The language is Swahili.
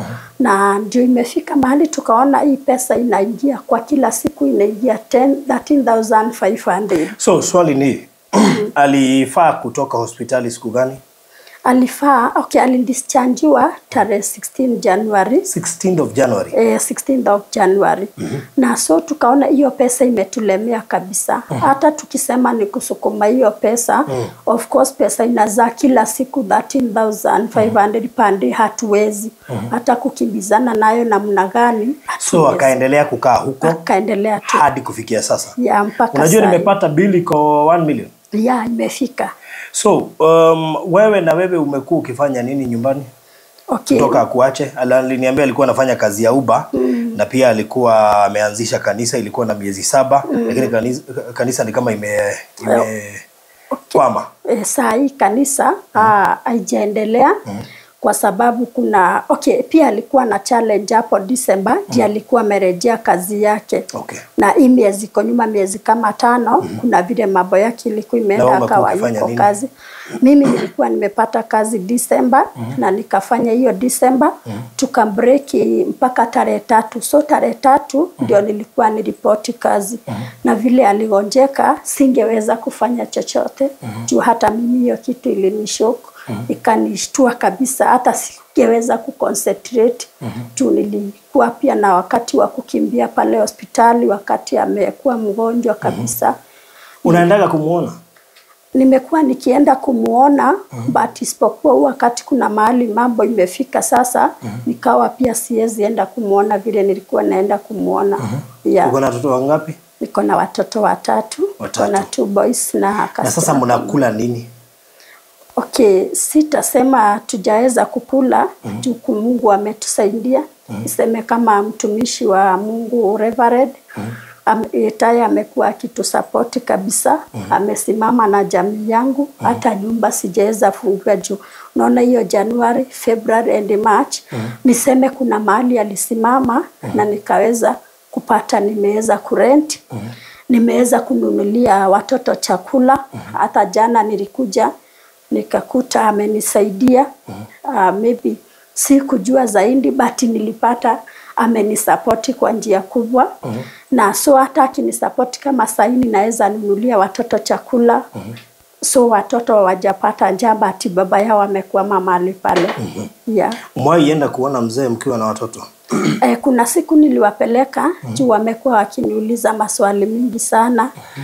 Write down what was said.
Na ndio imefika mahali tukaona hii pesa inaingia kwa kila siku inaingia 10 13500 So swali ni alifaa kutoka hospitali siku gani? Alifaa okay, alidischargiwa tarehe 16 January 16th of January. eh, 16th of January Mm -hmm. na so tukaona hiyo pesa imetulemea kabisa Mm -hmm. hata tukisema ni kusukuma hiyo pesa mm -hmm. of course pesa inazaa kila siku 13500 mm -hmm. pande hatuwezi mm -hmm. hata kukimbizana nayo namna gani So akaendelea kukaa huko akaendelea tu hadi kufikia sasa. ya mpaka Unajua nimepata bili kwa 1 million. ya imefika So um, wewe na wewe umekuwa ukifanya nini nyumbani okay. kutoka akuache? Aliniambia alikuwa anafanya kazi ya uba na pia alikuwa ameanzisha kanisa, ilikuwa na miezi saba mm. lakini kanisa, kanisa ni kama ime, ime kwama. e, saa hii kanisa ah, haijaendelea kwa sababu kuna okay, pia alikuwa na challenge hapo December mm. alikuwa amerejea kazi yake Okay. na hii miezi iko nyuma miezi kama tano mm. kuna vile mambo yake ilikuwa imeenda akawa yuko kazi mimi nilikuwa nimepata kazi December mm. na nikafanya hiyo December mm. tukambreki mpaka tarehe tatu so tarehe tatu ndio nilikuwa niripoti kazi mm. na vile aligonjeka singeweza kufanya chochote mm. juu hata mimi hiyo kitu ilinishoku mm. ikanishtua kabisa hata sikeweza kuconcentrate mm -hmm. juu nilikuwa pia na wakati wa kukimbia pale hospitali wakati amekuwa mgonjwa kabisa mm -hmm. unaendaga kumuona nimekuwa nikienda kumuona mm -hmm. but isipokuwa wakati kuna mahali mambo imefika sasa mm -hmm. nikawa pia siwezi enda kumuona vile nilikuwa naenda kumuona mm -hmm. yeah. uko na watoto wangapi niko na watoto watatu niko Watatu. na two boys na na sasa mnakula nini Okay, sitasema tujaweza kukula mm -hmm. Juku Mungu ametusaidia mm -hmm. Niseme kama mtumishi wa Mungu Reverend mm -hmm. am, yetaye amekuwa akitusapoti kabisa mm -hmm. Amesimama na jamii yangu mm -hmm. Hata nyumba sijaweza fungua juu unaona hiyo Januari, February and March mm -hmm. Niseme kuna mahali alisimama mm -hmm. na nikaweza kupata, nimeweza kurenti mm -hmm. Nimeweza kununulia watoto chakula mm -hmm. Hata jana nilikuja nikakuta amenisaidia uh, maybe si kujua zaidi but nilipata amenisapoti kwa njia kubwa mm-hmm. na so hata akinisapoti kama saini naweza nunulia watoto chakula mm-hmm. so watoto wajapata njaa but baba yao amekwama mahali pale mm-hmm. yeah. Mwaienda kuona mzee mkiwa na watoto Eh, kuna siku niliwapeleka mm. juu wamekuwa wakiniuliza maswali mingi sana.